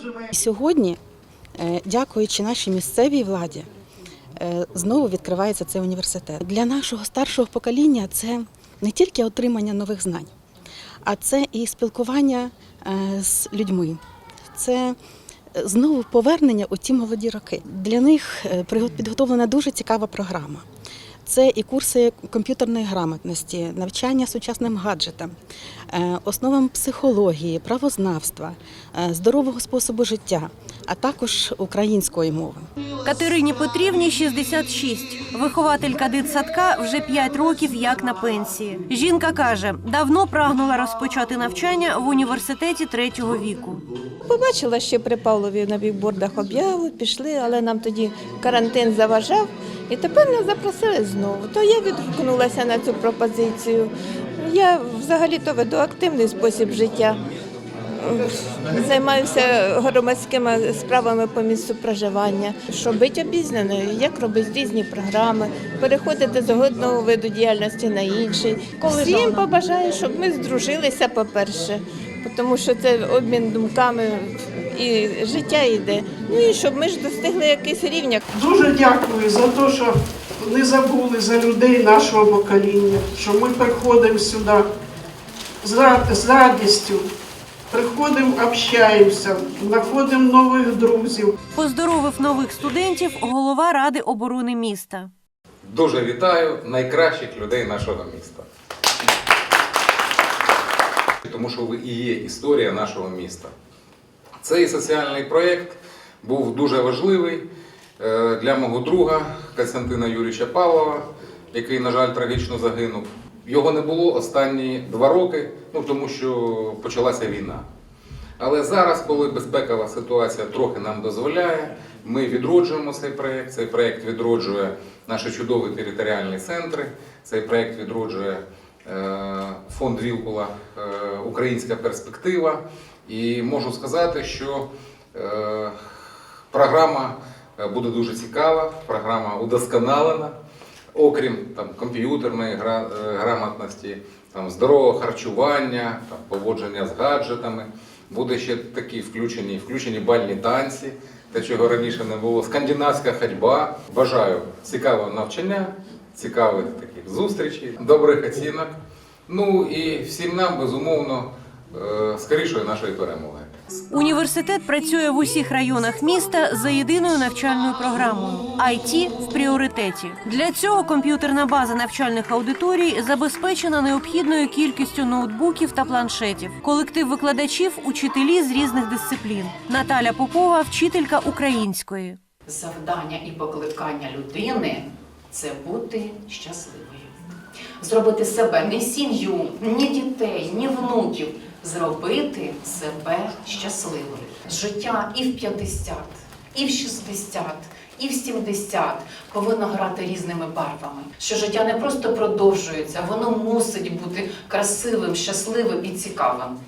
Сьогодні, е, дякуючи нашій місцевій владі, знову відкривається цей університет. Для нашого старшого покоління це не тільки отримання нових знань, а це і спілкування е, з людьми. Це е, знову повернення у ті молоді роки. Для них е, підготовлена дуже цікава програма. Це і курси комп'ютерної грамотності, навчання сучасним гаджетам, е, основам психології, правознавства, е, здорового способу життя, а також української мови. Катерині Петрівні 66. Вихователька дитсадка вже 5 років як на пенсії. Жінка каже, давно прагнула розпочати навчання в університеті третього віку. Побачила ще при Павлові на бікбордах об'яву, пішли, але нам тоді карантин заважав. І тепер нас запросили знову. То я відгукнулася на цю пропозицію. Я взагалі-то веду активний спосіб життя. Займаюся громадськими справами по місцю проживання, щоб бути обізнаною, як робити різні програми, переходити з одного виду діяльності на інший. Всім побажаю, щоб ми здружилися, по-перше, тому що це обмін думками і життя йде. Ну і щоб ми ж достигли якийсь рівня. Дуже дякую за те, що не забули за людей нашого покоління, що ми приходимо сюди з рад- з радістю, приходимо, общаємося, знаходимо нових друзів. Поздоровив нових студентів голова ради оборони міста. Дуже вітаю найкращих людей нашого міста. Тому що ви і є історія нашого міста. Цей соціальний проєкт був дуже важливий для мого друга Костянтина Юрійовича Павлова, який, на жаль, трагічно загинув. Його не було останні два роки, ну тому що почалася війна. Але зараз, коли безпекова ситуація трохи нам дозволяє, ми відроджуємо цей проєкт. Цей проєкт відроджує наші чудові територіальні центри. Цей проєкт відроджує е, фонд Вілкула е, Українська перспектива. І можу сказати, що е, програма е, буде дуже цікава, програма удосконалена. Окрім там, комп'ютерної е, грамотності, там, здорового харчування, там, поводження з гаджетами, буде ще такі включені, включені бальні танці, те, чого раніше не було, скандинавська ходьба. Бажаю цікавого навчання, цікавих таких зустрічей, добрих оцінок. Ну і всім нам, безумовно, е, скорішої нашої перемоги. Університет працює в усіх районах міста за єдиною навчальною програмою IT в пріоритеті. Для цього комп'ютерна база навчальних аудиторій забезпечена необхідною кількістю ноутбуків та планшетів. Колектив викладачів учителі з різних дисциплін. Наталя Попова, вчителька української. завдання і покликання людини це бути щасливою. Зробити себе не сім'ю, ні дітей, ні внуків. Зробити себе щасливою. Життя і в 50, і в 60, і в 70 повинно грати різними барвами. Що життя не просто продовжується, воно мусить бути красивим, щасливим і цікавим.